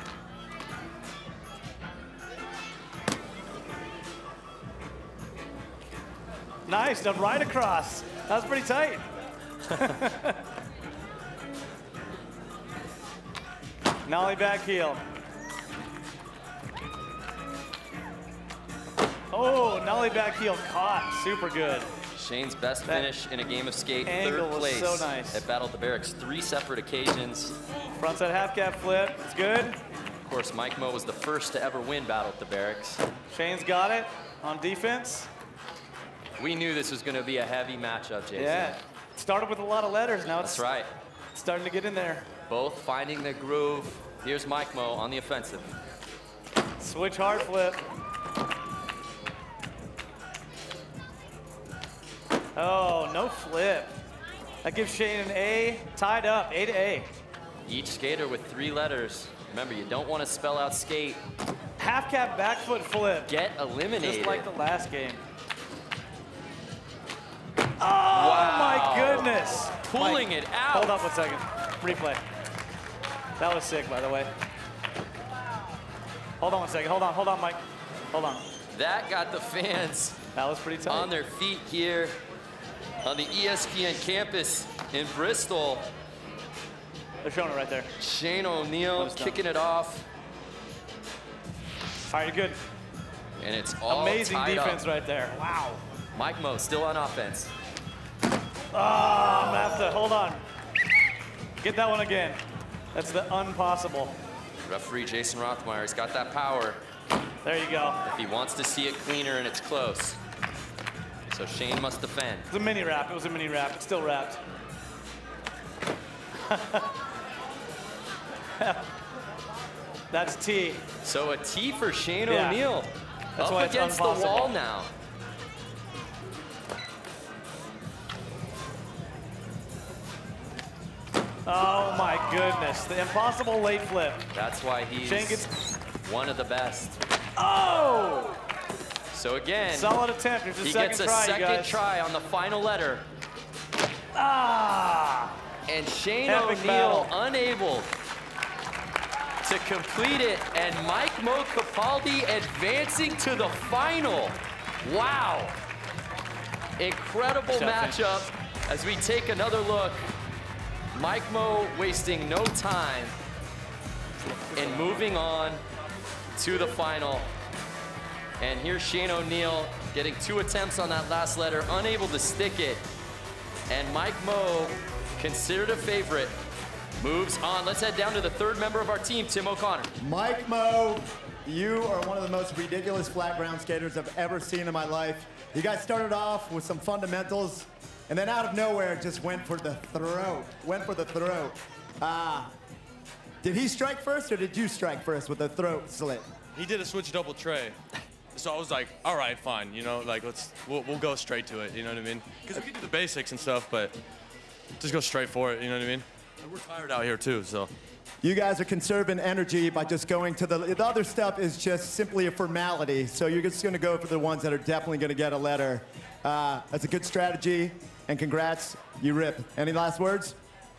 Nice, done right across. That was pretty tight. Nollie back heel. Oh, Nollie back heel caught. Super good. Shane's best That finish in a game of skate, angle third was place so nice. at Battle of the Berrics. Three separate occasions. Frontside half cab flip. It's good. Of course, Mike Mo was the first to ever win Battle at the Berrics. Shane's got it on defense. We knew this was going to be a heavy matchup, Jason. Yeah. Started with a lot of letters. Now That's it's right. Starting to get in there. Both finding the groove. Here's Mike Mo on the offensive. Switch hard flip. Oh, no flip. That gives Shane an A, tied up, A to A. Each skater with three letters. Remember, you don't want to spell out skate. Half cab back foot flip, Get eliminated. just like the last game. Pulling Mike, it out. Hold up one second. Replay. That was sick, by the way. Hold on one second. Hold on, hold on, Mike. Hold on. That got the fans That was pretty tight. on their feet here on the ESPN campus in Bristol. They're showing it right there. Shane O'Neill kicking it off, All right, you're good. and it's all Amazing defense up. right there. Wow. Mike Mo still on offense. Oh, I'm gonna have to, hold on. Get that one again. That's the unpossible. Referee Jason Rothmeyer, he's got that power. There you go. If he wants to see it cleaner and it's close. So Shane must defend. It's a mini wrap. It was a mini wrap. It's still wrapped. That's T. So a T for Shane Yeah. O'Neill. That's Up why it's against the wall now. Oh my goodness. The impossible late flip. That's why he's one of the best. Oh! So again, Solid attempt. His he second gets a try, second try on the final letter. Ah! And Shane O'Neill unable to complete it, and Mike Mo Capaldi advancing to the final. Wow. Incredible Good job, Finn. matchup as we take another look. Mike Mo wasting no time and moving on to the final. And here's Shane O'Neill getting two attempts on that last letter, unable to stick it. And Mike Mo, considered a favorite, moves on. Let's head down to the third member of our team, Tim O'Connor. Mike Mo, you are one of the most ridiculous flat ground skaters I've ever seen in my life. You guys started off with some fundamentals, and then out of nowhere just went for the throat. Went for the throat. Ah. did he strike first, or did you strike first with the throat slit? He did a switch double tray. So I was like, all right, fine, you know, like let's we'll, we'll go straight to it, you know what I mean? Because we can do the basics and stuff, but just go straight for it, you know what I mean? And we're tired out here too, so. You guys are conserving energy by just going to the. The other stuff is just simply a formality. So you're just going to go for the ones that are definitely going to get a letter. Uh, that's a good strategy, and congrats. You rip. Any last words?